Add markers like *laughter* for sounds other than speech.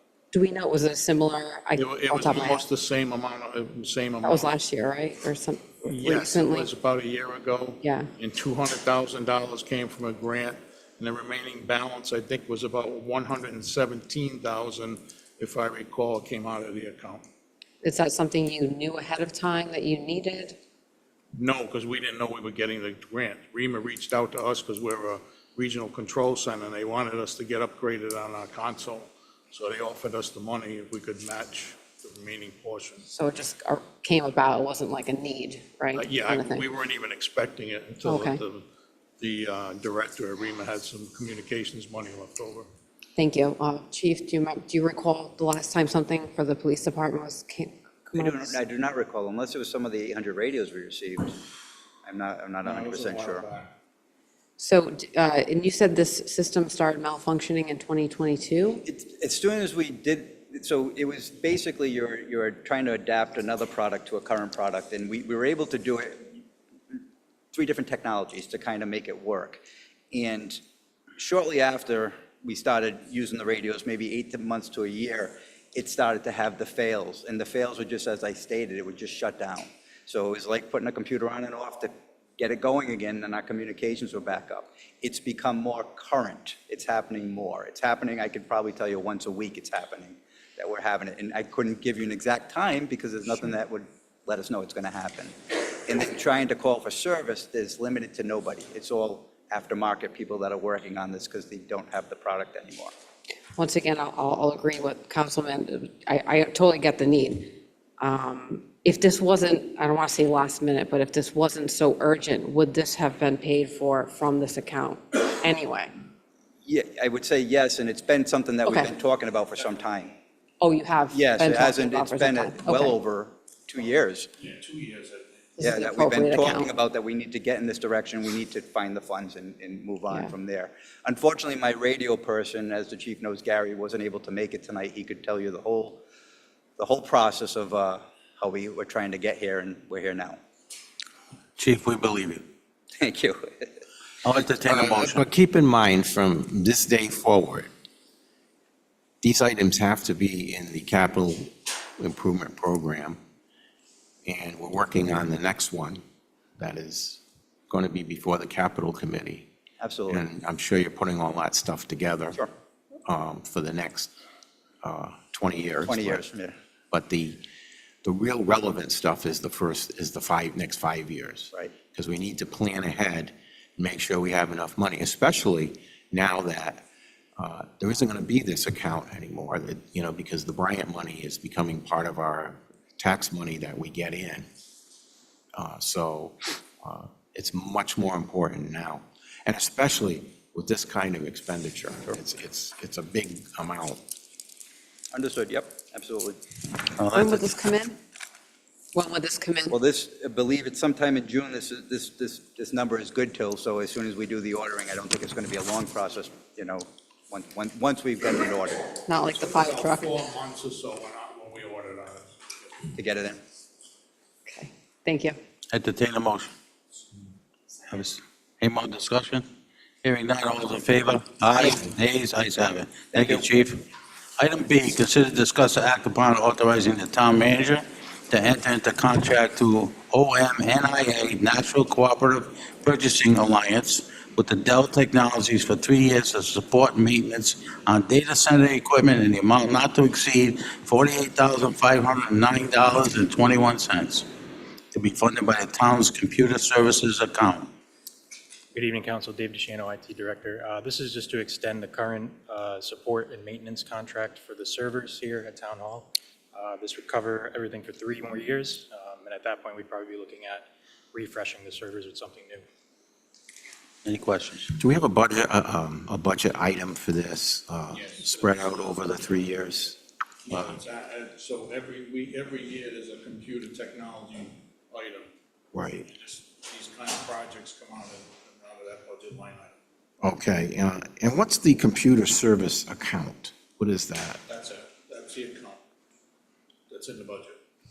Do we know, was it a similar, I, It wa- It off was the top of my head, almost the same amount, of uh, same amount. that was last year, right? Or some, Yes, it recently? was about a year ago. Yeah. And $200,000 came from a grant, and the remaining balance, I think, was about 117,000, if I recall, came out of the account. Is that something you knew ahead of time that you needed? No, because we didn't know we were getting the grant. REMA reached out to us because we're a regional control center, and they wanted us to get upgraded on our console. So they offered us the money if we could match the remaining portion. So it just uh, came about, it wasn't like a need, right? But Uh, yeah, kind of I- thing? we weren't even expecting it until Okay. the, the uh, director at REMA had some communications money left over. Thank you. Uh, Chief, do you, mem- do you recall the last time something for the police department was? came- I come do, out as- I do not recall, unless it was some of the 800 radios we received. I'm not, I'm not 100% sure. So, d- uh, and you said this system started malfunctioning in 2022? It's, it's doing as we did, so it was basically you're, you're trying to adapt another product to a current product, and we, we were able to do it, three different technologies to kind of make it work. And shortly after we started using the radios, maybe eight to- months to a year, it started to have the fails, and the fails were just, as I stated, it would just shut down. So it was like putting a computer on and off to get it going again, and our communications were back up. It's become more current, it's happening more. It's happening, I could probably tell you once a week it's happening, that we're having it, and I couldn't give you an exact time, because there's nothing that would let us know it's gonna happen. And then trying to call for service, there's limited to nobody. It's all aftermarket people that are working on this because they don't have the product anymore. Once again, I'll, I'll I'll agree with Councilman, I, I totally get the need. Um, If this wasn't, I don't want to say last minute, but if this wasn't so urgent, would this have been paid for from this account anyway? Yeah, I would say yes, and it's been something that we've Okay. been talking about for some time. Oh, you have? Yes, been it talking hasn't, about it's for been some time. well Okay. over two years. Yeah, two years, I think. This is Yeah, the that we've been appropriate talking account. about, that we need to get in this direction, we need to find the funds and, and move Yeah. on from there. Unfortunately, my radio person, as the chief knows, Gary, wasn't able to make it tonight. He could tell you the whole, the whole process of uh, how we were trying to get here, and we're here now. *laughs* Chief, we believe you. Thank you. *laughs* I'll entertain a Uh, motion. But keep in mind, from this day forward, these items have to be in the capital improvement program, and we're working on the next one that is going to be before the capital committee. Absolutely. And I'm sure you're putting all that stuff together. Sure. um, For the next uh, 20 years. 20 years, yeah. But the, the real relevant stuff is the first, is the five, next five years. Right. Because we need to plan ahead, and make sure we have enough money, especially now that uh, there isn't going to be this account anymore, that, you know, because the Bryant money is becoming part of our tax money that we get in. Uh, So uh, it's much more important now, and especially with this kind of expenditure. It's, it's, it's a big amount. Understood, yep, absolutely. When would this come in? When would this come in? Well, this, I believe it's sometime in June, this, is- this, this, this number is good till, so as soon as we do the ordering, I don't think it's going to be a long process, you know, once, once, once we've gotten it ordered Not like the fire truck? Four months or so when I- when we ordered ours. to get it in. Okay, Thank you. Entertain a motion. Have a s- Any more discussion? Hearing none, all those in favor? Aye, nays, ayes have it. Thank you, chief. Item B, consider discuss the act upon authorizing the town manager to enter into contract to OMNIA National Cooperative Purchasing Alliance with the Dell Technologies for three years to support maintenance on data center equipment in the amount not to exceed $48,509.21 to be funded by the town's computer services account. Good evening, Council. Dave DeShano, IT Director. Uh, This is just to extend the current uh, support and maintenance contract for the servers here at Town Hall. Uh, This would cover everything for three more years, um, and at that point, we'd probably be looking at refreshing the servers with something new. Any questions? Do we have a budget, a, um, a budget item for this, uh, spread out over the three years? Yeah, it's, uh, uh, So every week, every year, there's a computer technology item. Right. Just These kind of projects come out of, come out of that budget line item. Okay, uh, and what's the computer service account? What is that? That's it, that's the account. That's in the budget.